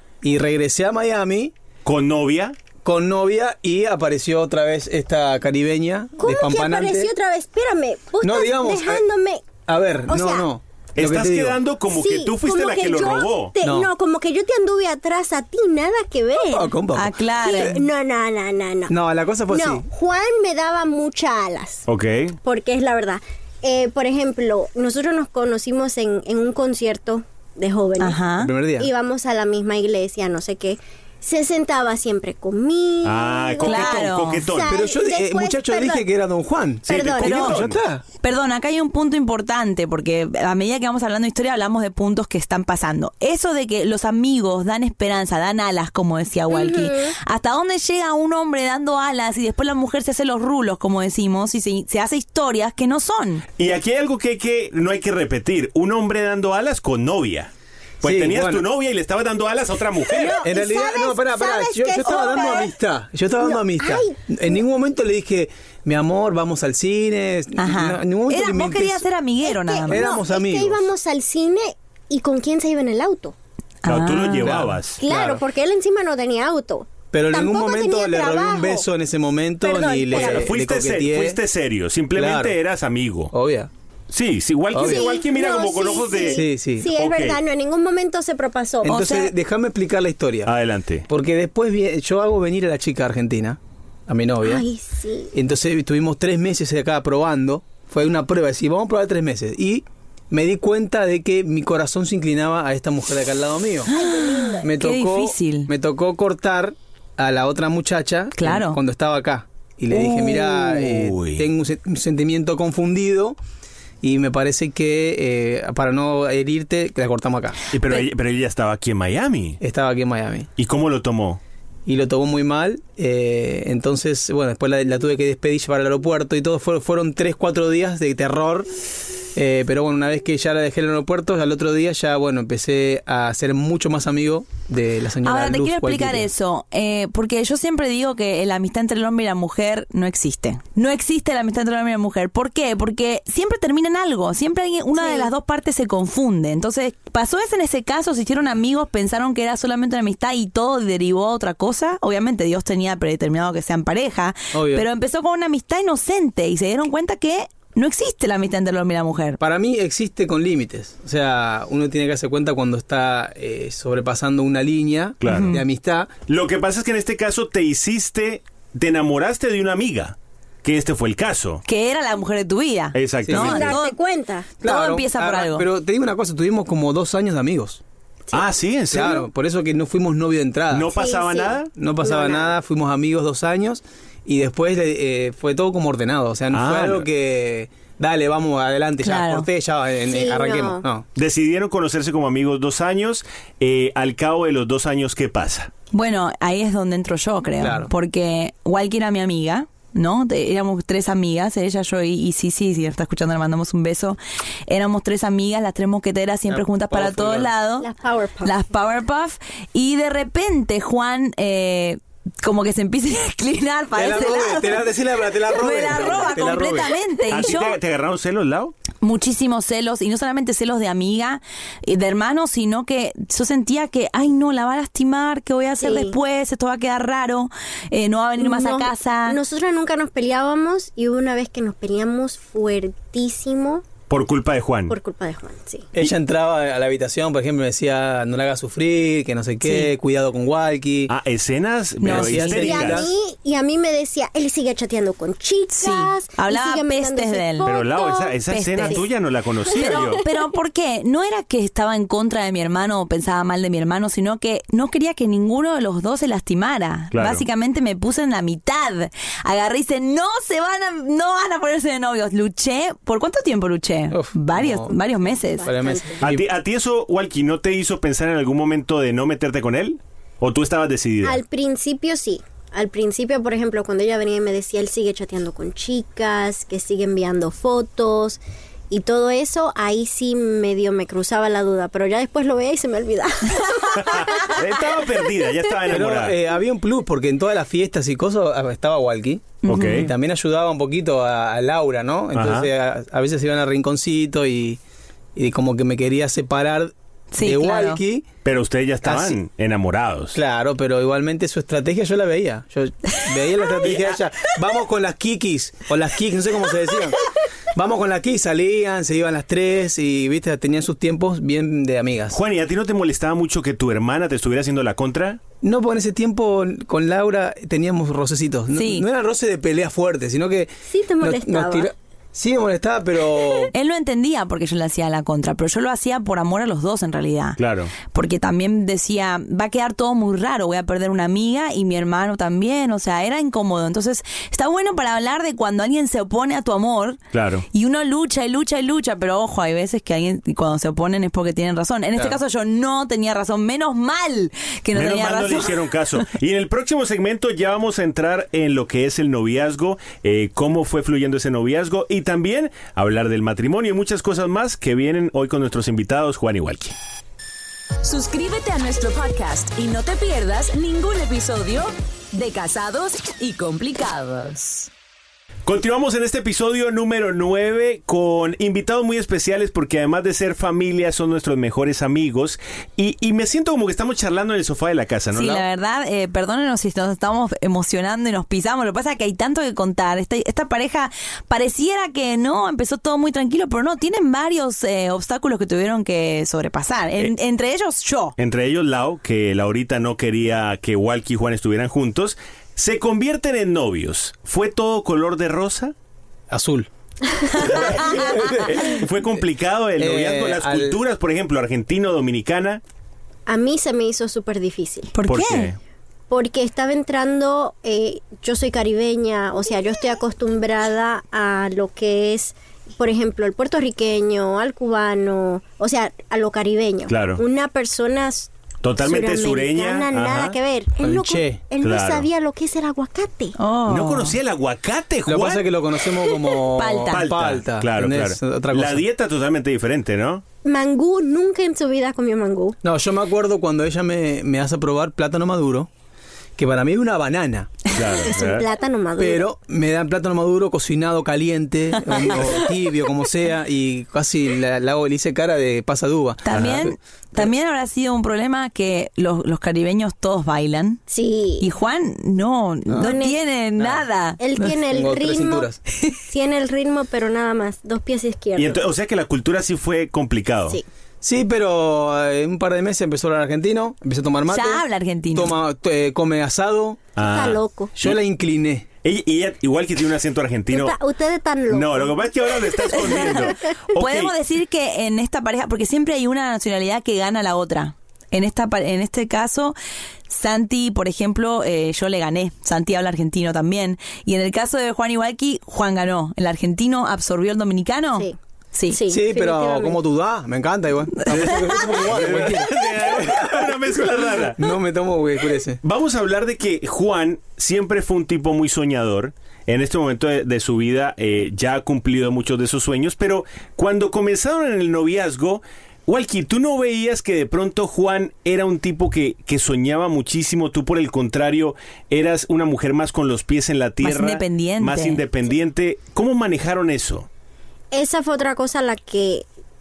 Y regresé a Miami con novia. con novia y apareció otra vez esta caribeña ¿Cómo que despampanante. apareció otra vez? Espérame, vos No, estás digamos, eh, dejándome... A ver, O no, sea, no. Lo que Estás te digo. quedando como Sí, que tú fuiste como la que, lo yo robó. te- No. no. como que yo te anduve atrás a ti, nada que ver. Poco, un poco. Ah, claro. Sí, No, no, no, no, no. No, la cosa fue No, así. Juan me daba muchas alas, Ok. porque es la verdad. Eh, por ejemplo, nosotros nos conocimos en, en un concierto de jóvenes. Ajá. El primer día. Íbamos a la misma iglesia, no sé qué. se sentaba siempre conmigo. Ah, coquetón, Claro. coquetón. Pero yo, eh, después, muchacho, perdón. dije que era Don Juan. Perdón, Pero ya está. perdón, acá hay un punto importante, porque a medida que vamos hablando de historia, hablamos de puntos que están pasando. Eso de que los amigos dan esperanza, dan alas, como decía Walkie. Ujú. ¿Hasta dónde llega un hombre dando alas y después la mujer se hace los rulos, como decimos, y se, se hace historias que no son? Y aquí hay algo que, hay que no hay que repetir. Un hombre dando alas con novia. Pues Sí, tenías bueno. tu novia y le estabas dando alas a otra mujer. En realidad, no, pará, pará. Yo, yo estaba dando amistad. Yo estaba dando amistad. En ningún momento le dije, mi amor, vamos al cine. No, en ningún momento le Era- vos inventé querías eso. ser amiguero nada más. Éramos no, amigos. Es que íbamos al cine y con quién se iba en el auto. Claro, tú lo Ah. llevabas. Claro, porque él encima no tenía auto. Pero en ningún Tampoco momento tenía le robé trabajo. un beso en ese momento, Perdón, ni le, O sea, le fuiste, ser- coqueteé. fuiste serio, simplemente Claro. Oh. eras amigo. Obvio. Sí, sí, igual que, Obvio. igual que mira No, como con sí, ojos de... sí. Sí, Sí, es Ok. verdad, no, en ningún momento se propasó. Entonces, o sea, déjame explicar la historia. Adelante. Porque después vi- yo hago venir a la chica argentina, a mi novia. ay, sí. Entonces estuvimos tres meses acá probando. Fue una prueba, decir, vamos a probar tres meses. Y me di cuenta de que mi corazón se inclinaba a esta mujer de acá al lado mío. Me Ah, Qué tocó, difícil. Me tocó cortar a la otra muchacha Claro. cu- cuando estaba acá. Y le dije, mira, eh, tengo un, se- un sentimiento confundido y me parece que eh, para no herirte, la cortamos acá. Y pero, ella, pero ella estaba aquí en Miami. Estaba aquí en Miami. ¿Y cómo lo tomó? y lo tomó muy mal. eh, entonces, bueno, después la, la tuve que despedir para el aeropuerto y todo. Fue- fueron 3, 4 días de terror. eh, pero bueno, una vez que ya la dejé en el aeropuerto, al otro día ya, bueno, empecé a ser mucho más amigo de la señora. Ahora te Luz quiero explicar Gualtieri. eso, eh, porque yo siempre digo que la amistad entre el hombre y la mujer no existe. No existe la amistad entre el hombre y la mujer. ¿Por qué? Porque siempre termina en algo, siempre alguien- una de las dos partes se confunde. Entonces, ¿pasó eso en ese caso? ¿Se hicieron amigos, pensaron que era solamente una amistad y todo derivó a otra cosa? Obviamente Dios tenía predeterminado que sean pareja, Obvio. pero empezó con una amistad inocente y se dieron cuenta que no existe la amistad entre el hombre y la mujer. Para mí existe con límites. O sea, uno tiene que darse cuenta cuando está eh, sobrepasando una línea Claro. de amistad. Lo que pasa es que en este caso te hiciste, te enamoraste de una amiga, que este fue el caso. Que era la mujer de tu vida. Exactamente. No, Sin todo- cuenta. todo empieza por Ah, algo. Pero te digo una cosa, tuvimos como dos años de amigos. Ah, sí, en serio. Claro, por eso que no fuimos novio de entrada. ¿No Sí, pasaba sí. nada? No pasaba No, nada. fuimos amigos dos años y después eh, fue todo como ordenado. O sea, no Ah, fue algo no. que, dale, vamos adelante, Claro. ya corté, ya eh, Sí, arranquemos. No. Decidieron conocerse como amigos dos años. eh, al cabo de los dos años, ¿qué pasa? Bueno, ahí es donde entro yo, creo. Claro. Porque Walkie era mi amiga, ¿no? Te- Éramos tres amigas, ella, yo y, y Sisi, si está escuchando le mandamos un beso. Éramos tres amigas, las tres mosqueteras, siempre Las juntas para Powerpuff todos Girls. lados. Las Powerpuff. Las Powerpuff. Y de repente Juan... eh, como que se empieza a inclinar para Te la ese robé, lado. te la- decí la verdad, te la robé. Me la roba Te la robé. completamente. ¿A y ti yo te, te agarraron celos, Lau? muchísimos celos y no solamente celos de amiga, eh, de hermano, sino que yo sentía que, ay no, la va a lastimar, ¿qué voy a hacer Sí. después? Esto va a quedar raro, eh, no va a venir más a Nos- casa. Nosotros nunca nos peleábamos y hubo una vez que nos peleamos fuertísimo Por culpa de Juan. por culpa de Juan, sí. Ella entraba a la habitación, por ejemplo, y me decía, no la hagas sufrir, que no sé qué, cuidado con Walkie. Ah, escenas pero Y histéricas. a mí, y a mí me decía, él sigue chateando con chicas. y Hablaba sigue pestes mandándose de él. Pero Lau, esa, esa Pestes. escena tuya no la conocía pero, yo. pero ¿por qué? No era que estaba en contra de mi hermano o pensaba mal de mi hermano, sino que no quería que ninguno de los dos se lastimara. Claro. Básicamente me puse en la mitad. Agarré y dice, no se van a, no van a ponerse de novios. Luché, ¿por cuánto tiempo luché? varios, no. varios meses. ¿A ti, a ti eso, Walkie, no te hizo pensar en algún momento de no meterte con él? ¿O tú estabas decidida? Al principio sí. Al principio, por ejemplo, cuando ella venía y me decía, él sigue chateando con chicas, que sigue enviando fotos y todo eso, ahí sí medio me cruzaba la duda, pero ya después lo veía y se me olvidaba. Estaba perdida, ya estaba Pero enamorada. eh, había un plus porque en todas las fiestas y cosas ah, estaba Walkie. Ok. Y también ayudaba un poquito a, a Laura, ¿no? Entonces a, a veces iban al rinconcito y, y como que me quería separar Sí, de claro. Walkie. Pero ustedes ya estaban Casi. enamorados. Ah, Claro, pero igualmente su estrategia yo la veía. Yo veía la estrategia de ella. Vamos con las kikis, o las kikis, no sé cómo se decían. Vamos con las kikis, salían, se iban las tres y, viste, tenían sus tiempos bien de amigas. Juan, ¿y a ti no te molestaba mucho que tu hermana te estuviera haciendo la contra? No, porque en ese tiempo con Laura teníamos rocecitos. No, Sí. no era roce de pelea fuerte, sino que. Sí, te nos- molestaba. nos tira- Sí, me molestaba, pero. Él no entendía por qué yo le hacía la contra, pero yo lo hacía por amor a los dos en realidad. Claro. Porque también decía, va a quedar todo muy raro, voy a perder una amiga y mi hermano también, o sea, era incómodo. Entonces, está bueno para hablar de cuando alguien se opone a tu amor Claro. y uno lucha y lucha y lucha, pero ojo, hay veces que alguien cuando se oponen es porque tienen razón. En este Claro. caso yo no tenía razón, menos mal que no Menos tenía mal no razón. le hicieron caso. Y en el próximo segmento ya vamos a entrar en lo que es el noviazgo, eh, cómo fue fluyendo ese noviazgo y también hablar del matrimonio y muchas cosas más que vienen hoy con nuestros invitados Juan y Walkie. Suscríbete a nuestro podcast y no te pierdas ningún episodio de Casados y Complicados. Continuamos en este episodio número 9 con invitados muy especiales porque además de ser familia son nuestros mejores amigos y, y me siento como que estamos charlando en el sofá de la casa, ¿no? Sí, Lau? la verdad, eh, perdónenos si nos estamos emocionando y nos pisamos. Lo que pasa es que hay tanto que contar. Esta, esta pareja pareciera que no, empezó todo muy tranquilo, pero no, tienen varios eh, obstáculos que tuvieron que sobrepasar. En- Eh. entre ellos, yo. entre ellos Lau, que Laurita no quería que Walkie y Juan estuvieran juntos, se convierten en novios. ¿Fue todo color de rosa? Azul. Fue complicado el Eh, noviazgo, las al- culturas, por ejemplo, argentino, dominicana. A mí se me hizo súper difícil. Porque estaba entrando, eh, yo soy caribeña, o sea, yo estoy acostumbrada a lo que es, por ejemplo, el puertorriqueño, al cubano, o sea, a lo caribeño. Claro. Una persona s- Totalmente sureña, suramericana, ajá. Nada que ver. Él, no, co- Conche. él no Claro. sabía lo que es el aguacate. Oh. No conocía el aguacate, Juan. Lo que pasa es que lo conocemos como. Palta. Palta. Claro, ¿entendés? claro. Otra cosa. La dieta totalmente diferente, ¿no? Mangú, nunca en su vida comió mangú. No, yo me acuerdo cuando ella me, me hace probar plátano maduro, que para mí es una banana. Claro. Es un plátano maduro. Pero me dan plátano maduro cocinado caliente, o- o tibio, como sea, y casi la, la hago, le hice cara de pasa de uva. También, también habrá sido un problema que los, los caribeños todos bailan. Sí. Y Juan no, no, Tiene- tiene nada. Él tiene el Tengo tres ritmo. cinturas. Tiene el ritmo, pero nada más. Dos pies izquierdos. Y entonces, o sea que la cultura sí fue complicado. Sí. Sí, pero eh, en un par de meses empezó a hablar argentino, empezó a tomar mate. Ya habla argentino. Toma, t- eh, come asado. Ah. Está loco. Yo la incliné. Ella, ella, igual que tiene un acento argentino. Está- Ustedes están locos. No, lo que pasa es que ahora le está escondiendo. Ok. Podemos decir que en esta pareja, porque siempre hay una nacionalidad que gana la otra. En esta pa- en este caso, Santi, por ejemplo, eh, yo le gané. Santi habla argentino también. Y en el caso de Juan Iwalki, Juan ganó. ¿El argentino absorbió el dominicano? Sí. Sí, Sí, pero como dudás, me encanta igual. Una mezcla rara. No me tomo, güey, Vamos a hablar de que Juan siempre fue un tipo muy soñador. En este momento de, de su vida eh, ya ha cumplido muchos de sus sueños, pero cuando comenzaron en el noviazgo, Walkie, tú no veías que de pronto Juan era un tipo que, que soñaba muchísimo, tú por el contrario eras una mujer más con los pies en la tierra, independiente. más independiente. ¿Cómo manejaron eso? Esa fue otra cosa la que,